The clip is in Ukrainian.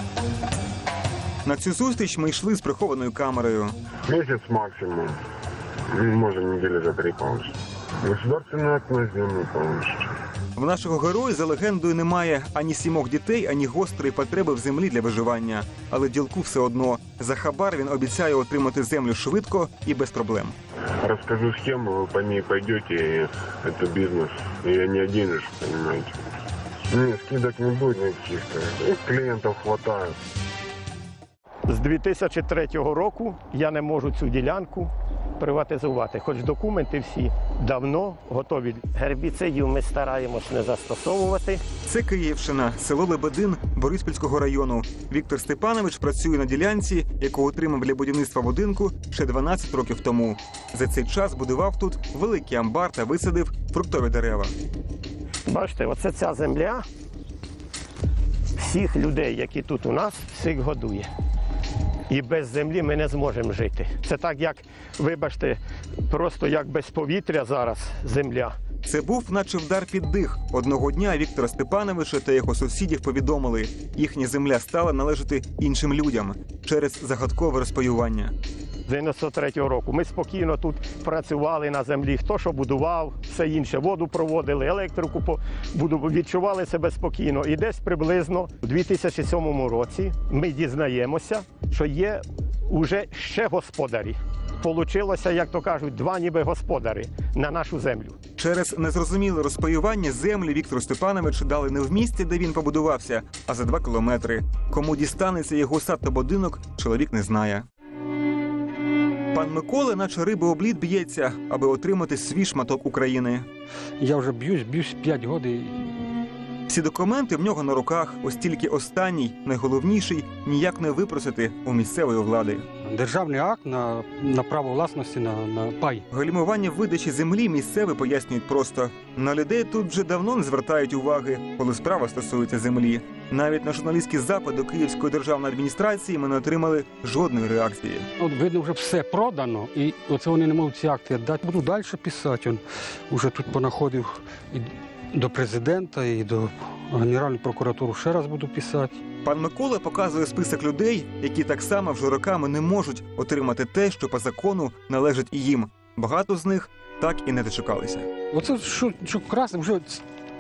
На цю зустріч ми йшли з прихованою камерою. Месяц максимум. Может, недели за три получится. Государственный акт на землю получите. В нашого героя за легендою немає ані сімох дітей, ані гострої потреби в землі для виживання. Але ділку все одно за хабар він обіцяє отримати землю швидко і без проблем. Расскажу схему, вы по ней пойдете, бизнес. И я не один же, понимаете. Нет, скидок не будет никаких. Ну, Клиентов хватает. З 2003 року я не можу цю ділянку приватизувати, хоч документи всі давно готові. Гербіцидів ми стараємось не застосовувати. Це Київщина, село Лебедин Бориспільського району. Віктор Степанович працює на ділянці, яку отримав для будівництва будинку ще 12 років тому. За цей час будував тут великий амбар та висадив фруктові дерева. Бачите, оце ця земля всіх людей, які тут у нас, всіх годує. І без землі ми не зможемо жити. Це так, як, вибачте, просто як без повітря зараз земля. Це був, наче вдар під дих. Одного дня Віктора Степановича та його сусідів повідомили, їхня земля стала належати іншим людям через загадкове розпаювання. З 93-го року. Ми спокійно тут працювали на землі. Хто що будував, все інше, воду проводили, електрику відчували себе спокійно. І десь приблизно у 2007 році ми дізнаємося, що є уже ще господарі. Получилося, як то кажуть, два ніби господари на нашу землю. Через незрозуміле розпаювання землі Віктору Степановичу дали не в місті, де він побудувався, а за два кілометри. Кому дістанеться його сад та будинок, чоловік не знає. Пан Микола, наче риби облід, б'ється, аби отримати свій шматок України. Я вже б'юсь, б'юсь 5 років. Всі документи в нього на руках, ось тільки останній, найголовніший, ніяк не випросити у місцевої влади. Державний акт на, на право власності на, на пай. Гальмування видачі землі місцеві пояснюють просто. На людей тут вже давно не звертають уваги, коли справа стосується землі. Навіть на журналістський запит до Київської державної адміністрації ми не отримали жодної реакції. От видно, вже все продано, і оце вони не можуть ці акти віддати. Буду далі писати. Он уже тут понаходив і до президента, і до Генеральної прокуратури ще раз буду писати. Пан Микола показує список людей, які так само вже роками не можуть отримати те, що по закону належить і їм. Багато з них так і не дочекалися. Оце що, що красне, вже,